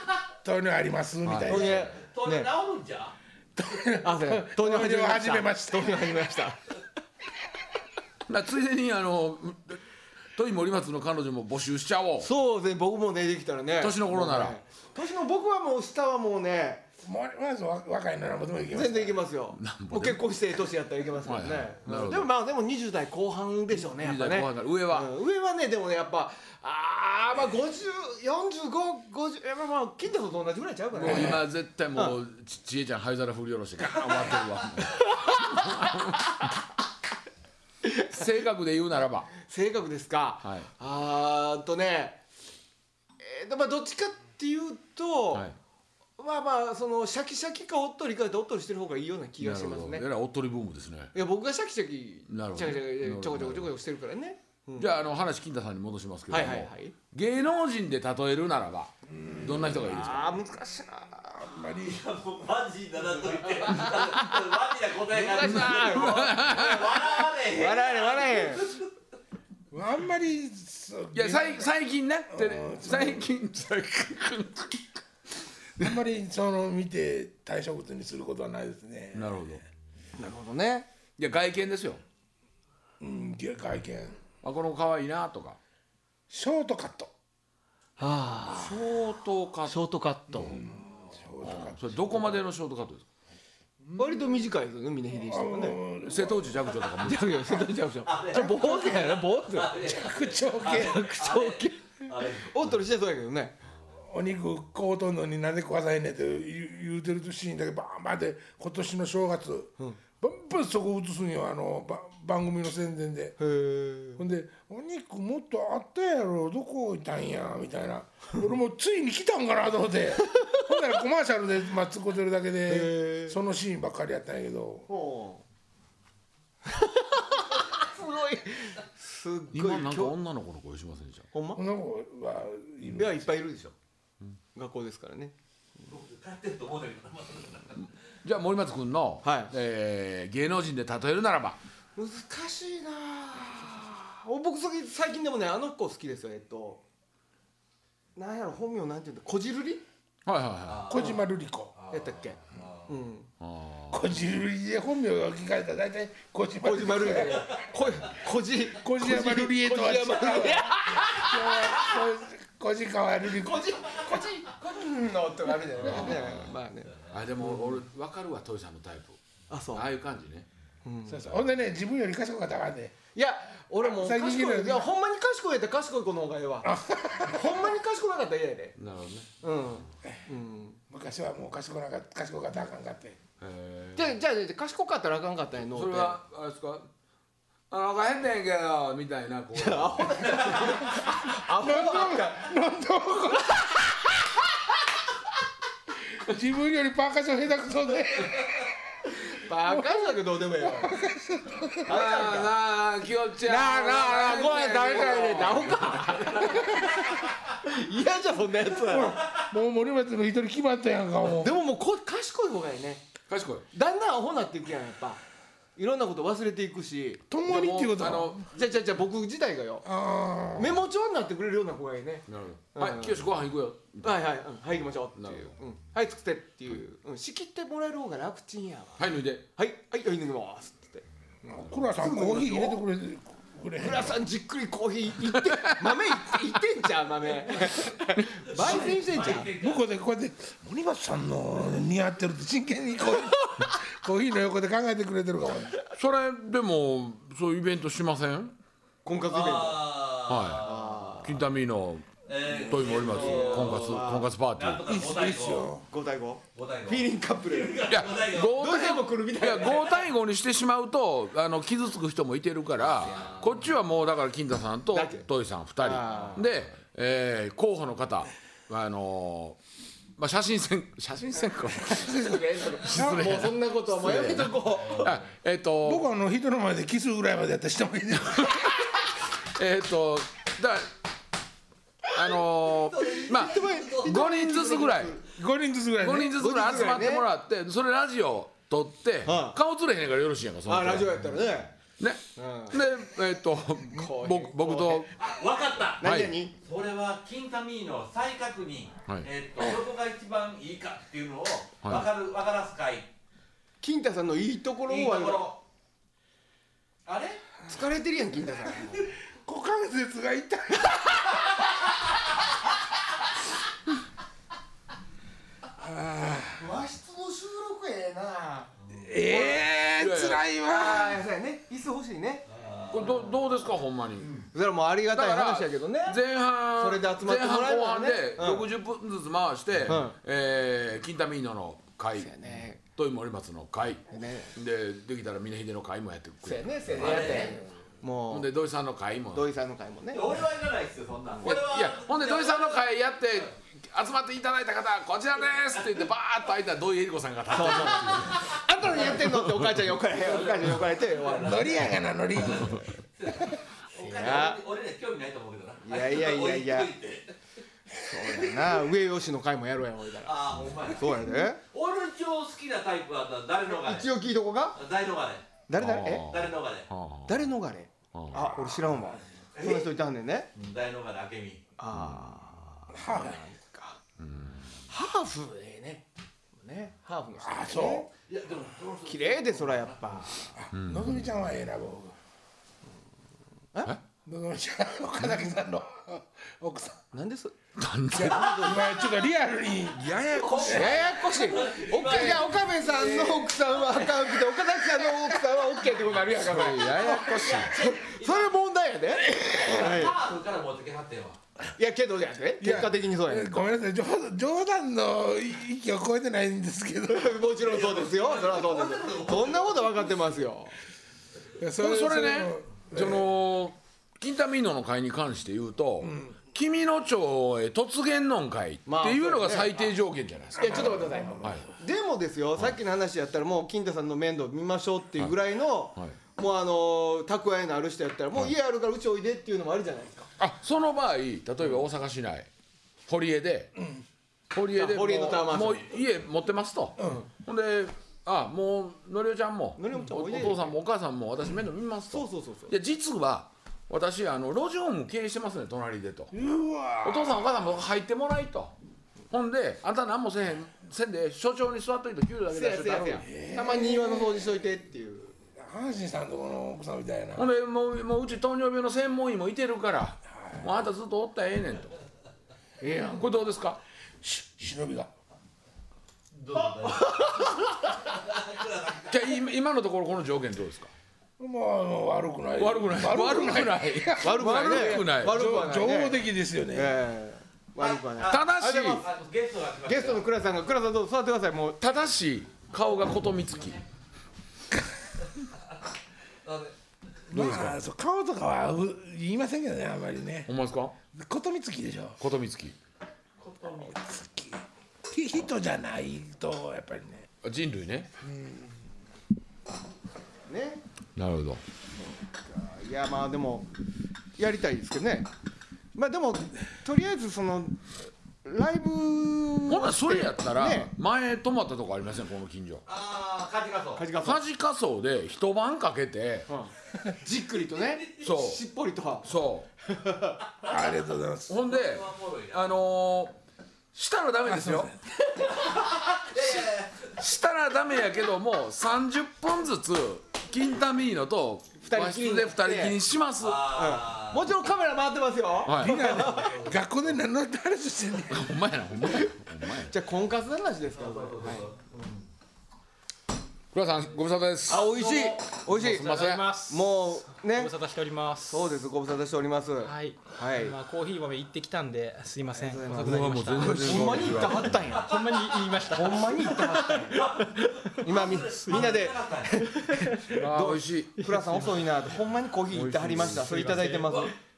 糖尿ありますみたいな、ほんでそれ治るんじゃあそうや糖糖尿尿始始めめままししたた糖尿始めましたまあついでにあのトイ森松の彼女も募集しちゃおうそうですね僕もねできたらね年の頃ならもうね年の僕はもう下はもうねもうまずわ若いならもでもいけます全然いけますよもう結婚してええ年やったらいけますもんね、はいはいなるほどでもまあでも20代後半でしょうねやっぱね20代後半から上はうん上はねでもねやっぱあーまあ504550やまあまあ金太と同じぐらいちゃうかもうね今絶対もうちちえちゃん灰皿振り下ろしてガーン終わってるわ 性格で言うならば性格ですか、はいあーっとねえーとまあどっちかっていうと、はいまあまあそのシャキシャキかおっとりかっておっとりしてる方がいいような気がなしるますほどねえらいおっとりブームですねいや僕がシャキシャキなるほどシャキシャキちょこちょこちょこちょこしてるからねじゃああの話金太さんに戻しますけれはいども、はいはい芸能人で例えるならばどんな人がいいですかああ難しいなあんまりあもうマジだなと言ってマジな答えが難しいな笑われへん笑え笑えあんまりそういやさい最近ねテレうん最近 最近あんまりその見て対象物にすることはないですねなるほどいなるほどねや外見ですようんいや外見あこの子可愛いなとかショートカットあ相当かあショートカット、ショートカッそれどこまでのショートカットですか割と短いですよね峰秀一トとかねうん瀬戸内寂聴とかもじゃあじゃあそれじゃあじゃあそれ坊主やな坊主口調系口調系あれおっとりしてそうやけどねお肉買うとんのになんで食わさへんねんって言う言うてるシーンだけバーンバーンって今年の正月、バンバンそこ映すんよあのば番組の宣伝で。へえほんで「お肉もっとあったやろどこ置いたんや」みたいな俺もついに来たんかなと思ってほんならコマーシャルでまあ突っ込んでるだけでそのシーンばっかりやったんやけどすごいすっごい今な今んか日女の子の声しませんじゃんほんまこの子はいいやいっぱいいるでしょ、学校ですからね僕勝ってると思うんだけどなじゃあ森松君の、はいえー芸能人で例えるならば難しいなあお僕最近最近でもねあの子好きですよえっとなんやろ本名なんていうんだこじるりはいはいはい小島瑠璃子やったっけうんあ小島瑠璃で本名が聞かれたら大体小島小 島瑠子璃でここじ小島瑠璃へとは違う小小島瑠璃小川瑠璃子こじこじこじのとかあるじゃないねまあねーあでも俺分かるわトイさんのタイプあそうああいう感じねそうそうほんでね自分より賢かったからねいや俺もう最賢近い聞いたよいやほんまに賢いやったら賢い子の方がええわほんまに賢なかったら嫌やでなるほどねうん、うん、昔はもう賢なかった賢かったらあかんかってへじゃあじゃあじゃあ賢かったらあかんかったんやのーそれはあれですかあの変ねんけどみたいなこうアホだアホだ自分よりパーカッション下手くそでバカじゃけどどうでもええわあーなあきよちゃんなあなあなあごめん食べたいねんねアホか 嫌じゃんそんなやつもう森松の一人決まったやんかもうでももうこ賢い方がいいね賢いだんだんアホになっていくやんやっぱいろんなこと忘れていくし共にっていうことあはのじゃあじゃあじゃあ僕自体がよあメモ帳になってくれるような方がいいねなるほどはいきよしご飯行くよはいはい、うん、はい行きましょうっなているう、うん、はい作ってっていう、うん、仕切ってもらえる方が楽ちんやわはい脱いではいはいはい脱ぎますってあクラさんコーヒー入れてくれてれ倉さんじっくりコーヒーいって豆いっていってんじゃん豆焙煎してんじゃん向こうでこうやって森松さんの似合ってるって真剣にこ うコーヒーの横で考えてくれてるかもそれでもそういうイベントしません婚活イベントはあい金ミのーえー問い森松婚活婚活パーティなーんとかいいっ5すいい対っす5よ5対 5? 五対フィー5リングカップルいやど5うして対も来るみたいいやな5対5にしてしまうとあの傷つく人もいてるからこっちはもうだから金田さんとだけ土井さん2あ人で、えー候補の方あのーまあ、写真選写真選考もうそんなことはもうやめとこうあえっ、と僕はあの人の前でキスぐらいまでやったらしてもいいです えっ、とだあのーまあ5人ずつぐらい5人ずつぐらい、ね、 5人ずつぐらい集まってもらってそれラジオ撮っては顔つれへんねんからよろしいやんかそのあ人らラジオやったらねね、うでえっ、とこういう僕僕とあ分かったはい何々それは金ミーの再確認、はいえー、とどこが一番いいかっていうのを分はいかる、分からす会金太さんのいいところいいとこはろあれ疲れてるやん金太さん股関節が痛い和室の収録ええなええー、辛いわああそうやね椅子欲しいねこれどどうですかほんまに、それはもうありがたいだから話やけどね前半それで集まってもらえ前半る後わ半ねでうん60分ずつ回して、うんえー、金田ミーノの会そうやねと森松の会ねでできたら峰秀の会もやってくそうれやるねそうやねやったやんほもんうで土井さんの会も土井さんの会もね俺はいらないっすよそんなんいや俺はいやほんで土井さんの会やって集まっていただいた方こちらですって言ってバーッと開いたら土井恵理子さんが立ってるあんたらやってんのってお母ちゃんに怒られお母ちゃんに怒られて終わるノリやがなノリお金俺ら興味ないと思うけどないいやいやいやいや置とてそうやな上吉の会もやろうやん俺からああお前そうやね俺一応好きなタイプは誰のがね一応聞いとこか誰のがね誰誰えあー誰のがね誰逃れああ俺知らんわそんな人いたんねんね誰のがね明美ああハーフかハーフええねねハーフの人ねあそいやでもその人綺麗でそらやっぱのぞみちゃんはええな僕えのぞみちゃん岡崎さん の奥さんなんです今ちょっとリアルにややこしいややこしいおっけじゃあ岡部さんの奥さんはあかんくて岡崎さんの奥さんはオッケーってことになるやんかそれややこし いそれ問題やでハーフから持ってきはってんわいやけどやで結果的にそうやねごめんなさい冗冗談の域を超えてないんです けどもちろんそうですよそりゃそうですそんなこと分かってますよそそれそれねえーその金田美濃の会に関して言うと、君の町へ突言のんかいっていうのが最低条件じゃないですいか、やちょっと待ってください、でもですよさっきの話やったらもう金太さんの面倒見ましょうっていうぐらいの、はいもうあのー蓄えのある人やったらもう家あるからうちおいでっていうのもあるじゃないですか、あその場合例えば大阪市内堀江で、堀江であ堀江のタワーマンショもンう家持ってますと、ほんであもうのりおちゃんものりおちゃんおもおおいで父さんもお母さんも私面倒見ますそと、うそうそうそういや実は私あの路上も経営してますね隣でとうわお父さんお母さんも入ってもらいとほんであんた何もせえへんせんで所長に座っといて給料だけせ出やしてせやせや、たまに庭の掃除しといてっていう阪神さんとこの奥さんみたいなほんでもうもううち糖尿病の専門医もいてるからもうあんたずっとおったらええねんとええやんこれどうですかし忍びがどうぞどうぞじゃあ今今のところこの条件どうですかまああの悪くない悪くない悪悪くくないないね悪くない悪くはないね情的ですよね、ええ悪くはないあただしあゲストが来ましたゲストの倉さんが倉さんどうぞ座ってくださいもうただし顔がことみつきあでまあそう顔とかはう言いませんけどねあんまりねほんまですかことみつきでしょことみつきひ人じゃないとやっぱりねあ人類ねねなるほどいやまあでもやりたいですけどねまあでもとりあえずそのライブほなそれやったら、ね前泊まったとこありませんこの近所ああカジカソカジカさカんジカソで一晩かけてじっくりとねそうしっぽりとはそありがとうございますうほんでこれはおもろいなあのー、したらダメですよしたらダメやけども30分ずつキンタミーノと人和きり室で二人きりにしますあもちろんカメラ回ってますよ、はいみんなね学校で何の話してんねんほんまやなほんまやほんまやじゃあ婚活の話ですか倉さんご無沙汰ですあ美味しい美味しいませんもうごね無沙汰しております。そうですご無沙汰しておりますははい。いまあコーヒー豆行ってきたんで、すいません。りがとうご無沙汰になりましほんまに行ったはったんやた。ほんまに言いました。ほんまに行ったはったんや今みみんなであー美味し「い倉さん遅いな」ってほんまにコーヒー行ってはりましたそれいただいてます